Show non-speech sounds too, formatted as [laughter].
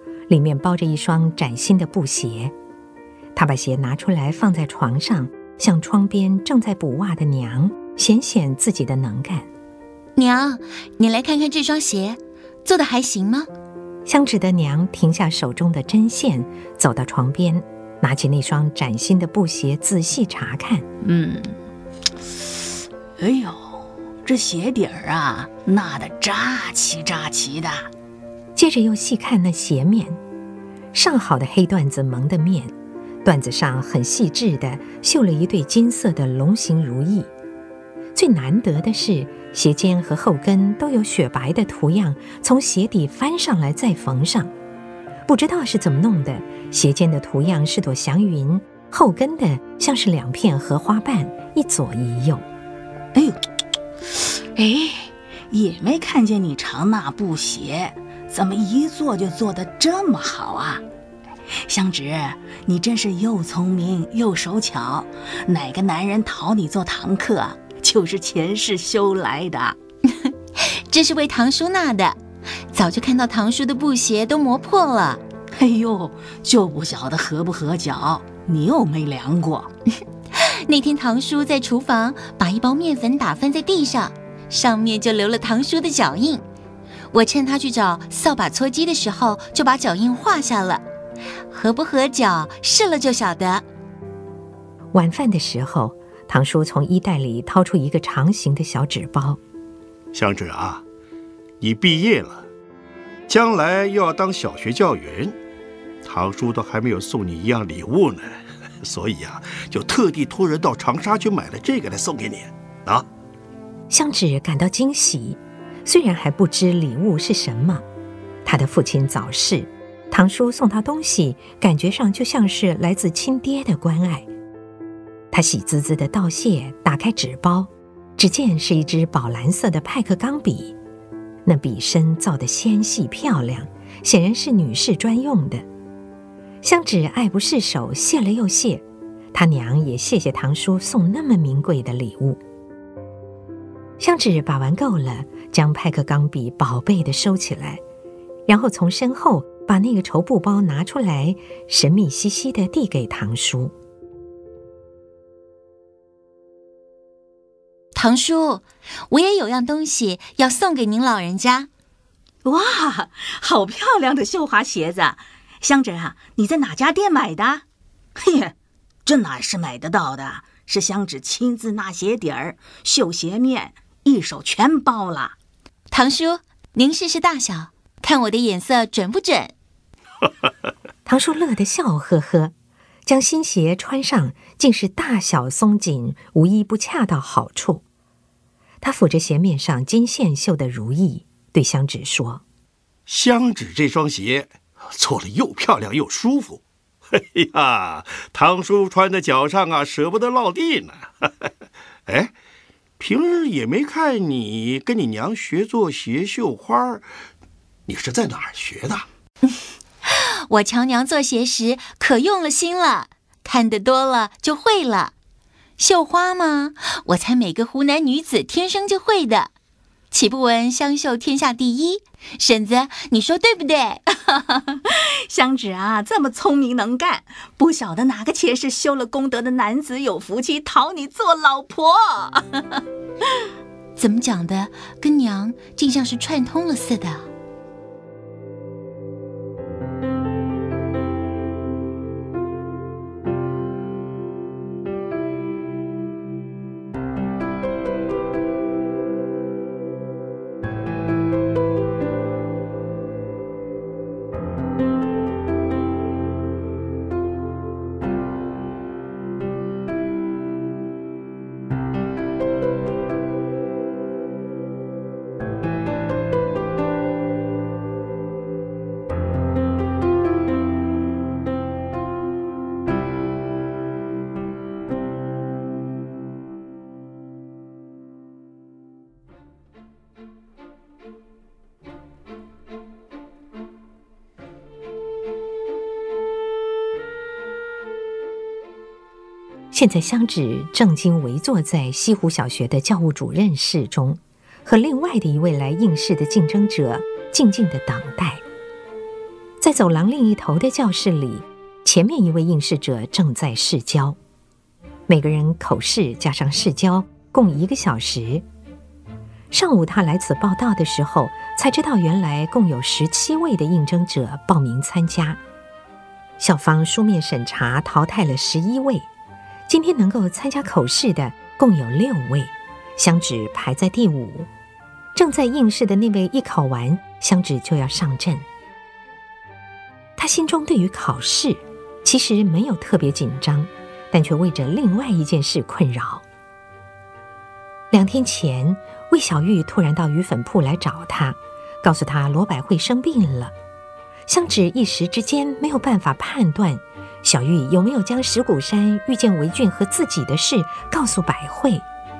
里面包着一双崭新的布鞋。她把鞋拿出来放在床上，向窗边正在补袜的娘显显自己的能干。娘，你来看看这双鞋，做的还行吗？香芷的娘停下手中的针线，走到床边，拿起那双崭新的布鞋仔细查看。嗯，哎呦，这鞋底儿啊，纳得扎齐扎齐的。接着又细看那鞋面，上好的黑缎子蒙的面，缎子上很细致的绣了一对金色的龙形如意。最难得的是，鞋尖和后跟都有雪白的图样，从鞋底翻上来再缝上。不知道是怎么弄的，鞋尖的图样是朵祥云，后跟的像是两片荷花瓣，一左一右。哎呦，哎，也没看见你常纳布鞋，怎么一做就做得这么好啊？香芷，你真是又聪明又手巧，哪个男人讨你做堂客？就是前世修来的，[laughs] 这是为堂叔纳的。早就看到堂叔的布鞋都磨破了，哎呦，就不晓得合不合脚。你又没量过。[laughs] 那天堂叔在厨房把一包面粉打翻在地上，上面就留了堂叔的脚印。我趁他去找扫把搓机的时候，就把脚印画下了。合不合脚，试了就晓得。晚饭的时候。堂叔从衣袋里掏出一个长形的小纸包，香芷啊，你毕业了，将来又要当小学教员，堂叔都还没有送你一样礼物呢，所以啊，就特地托人到长沙去买了这个来送给你啊。香纸感到惊喜，虽然还不知礼物是什么，他的父亲早逝，堂叔送他东西，感觉上就像是来自亲爹的关爱。他喜滋滋的道谢，打开纸包，只见是一支宝蓝色的派克钢笔，那笔身造得纤细漂亮，显然是女士专用的。香纸爱不释手，谢了又谢，他娘也谢谢堂叔送那么名贵的礼物。香纸把玩够了，将派克钢笔宝贝的收起来，然后从身后把那个绸布包拿出来，神秘兮兮的递给堂叔。堂叔，我也有样东西要送给您老人家。哇，好漂亮的绣花鞋子！香纸啊，你在哪家店买的？嘿，这哪是买得到的？是香芷亲自纳鞋底儿、绣鞋面，一手全包了。堂叔，您试试大小，看我的眼色准不准？[laughs] 堂叔乐得笑呵呵，将新鞋穿上，竟是大小松紧，无一不恰到好处。他抚着鞋面上金线绣的如意，对香芷说：“香芷这双鞋做了又漂亮又舒服，嘿 [laughs] 呀，堂叔穿在脚上啊，舍不得落地呢。[laughs] 哎，平日也没看你跟你娘学做鞋绣花，你是在哪儿学的？[laughs] 我瞧娘做鞋时可用了心了，看得多了就会了。”绣花吗？我猜每个湖南女子天生就会的，岂不闻香秀天下第一？婶子，你说对不对？[laughs] 香芷啊，这么聪明能干，不晓得哪个前世修了功德的男子有福气讨你做老婆。[laughs] 怎么讲的？跟娘竟像是串通了似的。现在香芷正襟围坐在西湖小学的教务主任室中，和另外的一位来应试的竞争者静静地等待。在走廊另一头的教室里，前面一位应试者正在试教。每个人口试加上试教共一个小时。上午他来此报到的时候，才知道原来共有十七位的应征者报名参加。校方书面审查淘汰了十一位，今天能够参加口试的共有六位，香芷排在第五。正在应试的那位一考完，香芷就要上阵。他心中对于考试其实没有特别紧张，但却为着另外一件事困扰。两天前，魏小玉突然到鱼粉铺来找他，告诉他罗百惠生病了。香芷一时之间没有办法判断，小玉有没有将石鼓山遇见韦俊和自己的事告诉百惠，